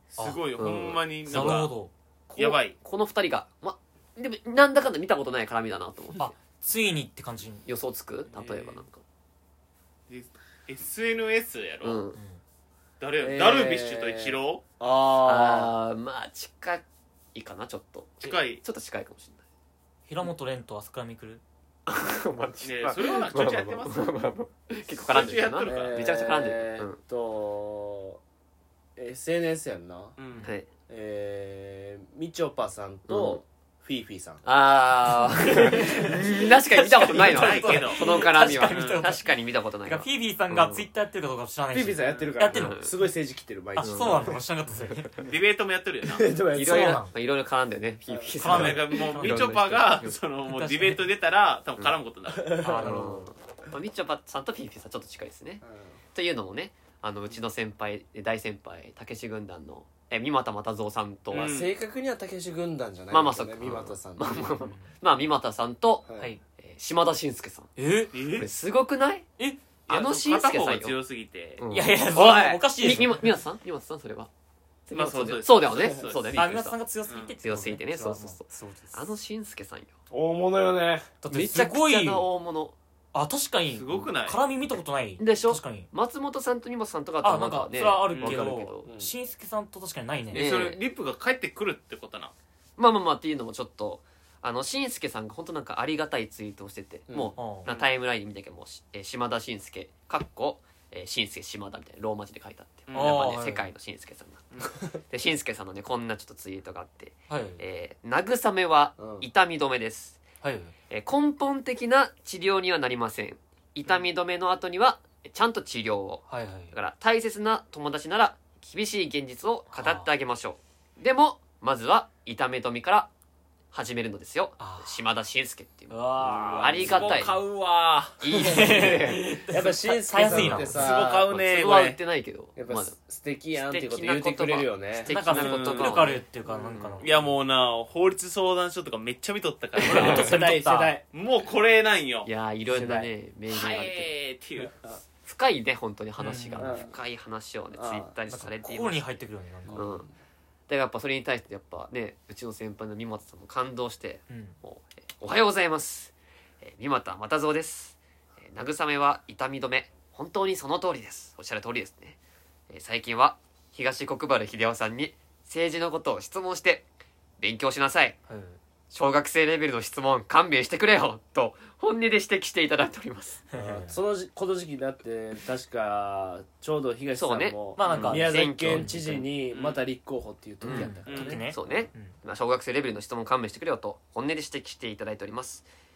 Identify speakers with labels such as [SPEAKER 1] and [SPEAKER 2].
[SPEAKER 1] すごいよ
[SPEAKER 2] うん
[SPEAKER 1] ほんまに
[SPEAKER 3] なる
[SPEAKER 1] なん
[SPEAKER 3] ほ
[SPEAKER 1] か
[SPEAKER 3] ど。
[SPEAKER 2] こう
[SPEAKER 1] やばい。
[SPEAKER 2] この二人が、ま、でも、なんだかんだ見たことない絡みだなと思って。
[SPEAKER 3] あ、ついにって感じに。
[SPEAKER 2] 予想つく例えばなんか。
[SPEAKER 1] SNS や
[SPEAKER 2] う
[SPEAKER 1] ろ
[SPEAKER 2] ん。
[SPEAKER 1] 誰や
[SPEAKER 4] えー
[SPEAKER 1] ダルビッシュとイチロ
[SPEAKER 4] あ
[SPEAKER 2] あー、まあ、近いかな、ちょっと。
[SPEAKER 1] ー近い
[SPEAKER 2] ちょっと近いかもし
[SPEAKER 3] 平本蓮と浅倉未来。
[SPEAKER 2] れない。
[SPEAKER 1] ねえそれはちょいちょいやってます
[SPEAKER 2] 結構絡んでるか
[SPEAKER 1] ちょいちょいやってる
[SPEAKER 2] な。
[SPEAKER 1] か
[SPEAKER 2] めちゃくちゃ絡んでる
[SPEAKER 4] えーっと、SNS やんな
[SPEAKER 1] うん
[SPEAKER 2] はい。
[SPEAKER 4] えー、みちょぱさんとフィーフィーさん、
[SPEAKER 2] あー 確かに見たことないの
[SPEAKER 1] ないけど
[SPEAKER 2] この絡みは
[SPEAKER 3] 確かに見たことないて
[SPEAKER 2] 確かに見たことない
[SPEAKER 3] か、
[SPEAKER 2] わ
[SPEAKER 3] フィービーさんがツイッターやってるかどうか知らない
[SPEAKER 4] フィー
[SPEAKER 3] し。
[SPEAKER 4] フィーさんやってるか
[SPEAKER 3] や
[SPEAKER 4] ら
[SPEAKER 3] ってる
[SPEAKER 2] の
[SPEAKER 4] すごい政治来てる毎
[SPEAKER 3] あ、
[SPEAKER 4] 日
[SPEAKER 3] そうなんだ。知らなかったですね。
[SPEAKER 1] ディベートもやってるよな
[SPEAKER 4] でもやっ
[SPEAKER 2] い
[SPEAKER 4] て
[SPEAKER 2] ろいろ
[SPEAKER 3] そうなの
[SPEAKER 2] まあいろいろ絡んでねフィーフィーさ
[SPEAKER 3] 絡
[SPEAKER 2] ん
[SPEAKER 3] ん
[SPEAKER 1] な
[SPEAKER 3] で
[SPEAKER 1] んかもう
[SPEAKER 2] い
[SPEAKER 1] み
[SPEAKER 2] ろん
[SPEAKER 1] ち
[SPEAKER 2] な
[SPEAKER 1] ょ
[SPEAKER 2] 人
[SPEAKER 1] ぱがそのもうディベート出たら多分絡むことになる
[SPEAKER 3] あ、な
[SPEAKER 2] う
[SPEAKER 3] るほ
[SPEAKER 2] ん
[SPEAKER 3] ど。
[SPEAKER 2] まあみっちょぱさんとフィーフィーさんちょっと近いですねというのもねあのうちの先輩大先輩たけし軍団のえ三股又蔵さんと、
[SPEAKER 1] う
[SPEAKER 4] まあ
[SPEAKER 1] ん
[SPEAKER 4] 正確にはたけし軍団じゃない
[SPEAKER 2] まあまあそっか
[SPEAKER 4] 三股さん
[SPEAKER 2] まあまあまあまあ三股さんと、
[SPEAKER 4] はい
[SPEAKER 3] はい。
[SPEAKER 2] えー島田紳介さん
[SPEAKER 3] え
[SPEAKER 1] え
[SPEAKER 2] これすごくない
[SPEAKER 3] えい
[SPEAKER 2] あの
[SPEAKER 1] いや
[SPEAKER 2] 紳
[SPEAKER 1] 片
[SPEAKER 2] 介
[SPEAKER 1] 方
[SPEAKER 2] さん
[SPEAKER 1] が
[SPEAKER 2] よ、
[SPEAKER 1] 強すぎて
[SPEAKER 2] うん
[SPEAKER 3] いやいやそれ
[SPEAKER 2] おい
[SPEAKER 3] おかしいでしょ
[SPEAKER 2] みみま三股さん三股さんそれは
[SPEAKER 1] まあそう
[SPEAKER 2] だ
[SPEAKER 1] そ
[SPEAKER 2] よ
[SPEAKER 1] う
[SPEAKER 2] そうだよね
[SPEAKER 1] そう
[SPEAKER 2] そうだよね
[SPEAKER 3] あ、皆さんが強すぎてってことね
[SPEAKER 2] 強すぎてねそうそうそう
[SPEAKER 3] そうです。
[SPEAKER 2] あの紳介さんよ
[SPEAKER 4] 大物よね
[SPEAKER 3] だって
[SPEAKER 2] めち
[SPEAKER 3] す
[SPEAKER 2] ゃく
[SPEAKER 3] ご
[SPEAKER 2] ちゃ
[SPEAKER 3] い。
[SPEAKER 2] な大物
[SPEAKER 3] あ、確かに
[SPEAKER 1] す。ごくない
[SPEAKER 3] 絡み見たことない。
[SPEAKER 2] でしょ
[SPEAKER 3] 確かに。
[SPEAKER 2] 松本さんと美本さんとか
[SPEAKER 3] あ、なんか、それはあるけ
[SPEAKER 2] わかるけ
[SPEAKER 3] ど
[SPEAKER 2] ど、
[SPEAKER 4] うん
[SPEAKER 3] しんすけさんと確かにないね。
[SPEAKER 1] え
[SPEAKER 2] ね
[SPEAKER 1] それリップが帰ってくるってことな
[SPEAKER 2] まあまあまあっていうのもちょっとあの紳助さんが本当なんかありがたいツイートをしてて、
[SPEAKER 4] うん
[SPEAKER 2] も
[SPEAKER 3] あ
[SPEAKER 2] うなタイムラインに見たけどもう、しえー島田紳助かっこえー紳助島田みたいなローマ字で書いてあって、
[SPEAKER 1] うん
[SPEAKER 2] やっぱね、
[SPEAKER 3] あーはい
[SPEAKER 2] 世界の紳助さんが、で紳助さんのねこんなちょっとツイートがあって
[SPEAKER 3] はい。
[SPEAKER 2] 「えー慰めは
[SPEAKER 4] うん
[SPEAKER 2] 痛み止めです、
[SPEAKER 3] はい。
[SPEAKER 2] えー根本的な治療にはなりません痛み止めの後にはちゃんと治療を」
[SPEAKER 3] はいは
[SPEAKER 2] だ
[SPEAKER 3] い。
[SPEAKER 2] から大切な友達なら厳しい現実を語ってあげましょう。でも、まずは痛め止みから始めるのですよ
[SPEAKER 3] あ。ー
[SPEAKER 2] 島田紳介っていう。
[SPEAKER 4] わ
[SPEAKER 2] ありがたい
[SPEAKER 1] 壺買うわ
[SPEAKER 2] いいね。
[SPEAKER 4] やっぱしんすけさんって
[SPEAKER 1] 壺買
[SPEAKER 4] さ
[SPEAKER 1] う
[SPEAKER 2] そ
[SPEAKER 1] ね
[SPEAKER 2] れ
[SPEAKER 1] こ
[SPEAKER 2] は売っ
[SPEAKER 1] れ
[SPEAKER 2] てないけど。
[SPEAKER 4] やっ
[SPEAKER 2] ま
[SPEAKER 4] ぱ
[SPEAKER 2] あ
[SPEAKER 4] す素敵やんっていうこと言ってくれるよね
[SPEAKER 2] 素敵
[SPEAKER 3] な
[SPEAKER 2] な
[SPEAKER 3] か
[SPEAKER 2] ん言葉
[SPEAKER 3] すごい
[SPEAKER 1] うん
[SPEAKER 3] 迫力あるっていうか、なんかの。
[SPEAKER 1] いやもうな法律相談所とかめっちゃ見とったか
[SPEAKER 3] 俺も
[SPEAKER 1] ら
[SPEAKER 3] 見とった
[SPEAKER 1] さ
[SPEAKER 4] 世代世代
[SPEAKER 1] もうこれなんよ
[SPEAKER 2] いやー、いろいろなね、名言があ
[SPEAKER 1] はい
[SPEAKER 2] るけど。
[SPEAKER 1] っていう
[SPEAKER 2] 深いね、本当に話
[SPEAKER 3] うん
[SPEAKER 4] う
[SPEAKER 2] が。
[SPEAKER 4] ん
[SPEAKER 2] 深い話をね、
[SPEAKER 4] あー
[SPEAKER 2] ツイッターに
[SPEAKER 3] なん
[SPEAKER 2] され
[SPEAKER 3] か
[SPEAKER 2] ていま
[SPEAKER 3] 心
[SPEAKER 2] す
[SPEAKER 3] に。入ってくるよね、なん
[SPEAKER 2] う
[SPEAKER 3] か。
[SPEAKER 2] ん。だからやっぱそれに対してやっぱね、うちの先輩の三又さんも感動して、
[SPEAKER 3] うん。
[SPEAKER 2] もうえーおはようございます。えー三股又蔵です。えー慰めは痛み止め。本当にその通りです。おっしゃる通りですね。えー最近は東国原秀夫さんに政治のことを質問して、勉強しなさい。
[SPEAKER 3] はい。
[SPEAKER 2] 小学生レベルの質問勘弁してくれよ。と、本音で指摘していただいております。
[SPEAKER 4] うんそのじこの時期だって確かちょうど東さん
[SPEAKER 2] そうね
[SPEAKER 4] も
[SPEAKER 3] まあなんか、
[SPEAKER 4] 宮
[SPEAKER 3] う
[SPEAKER 4] 崎県知事にまた立候補っていう時やったから
[SPEAKER 3] ん時ね。
[SPEAKER 2] そうね。
[SPEAKER 3] うん
[SPEAKER 2] まあ、小学生レベルの質問勘弁してくれよと本音で指摘していただいております、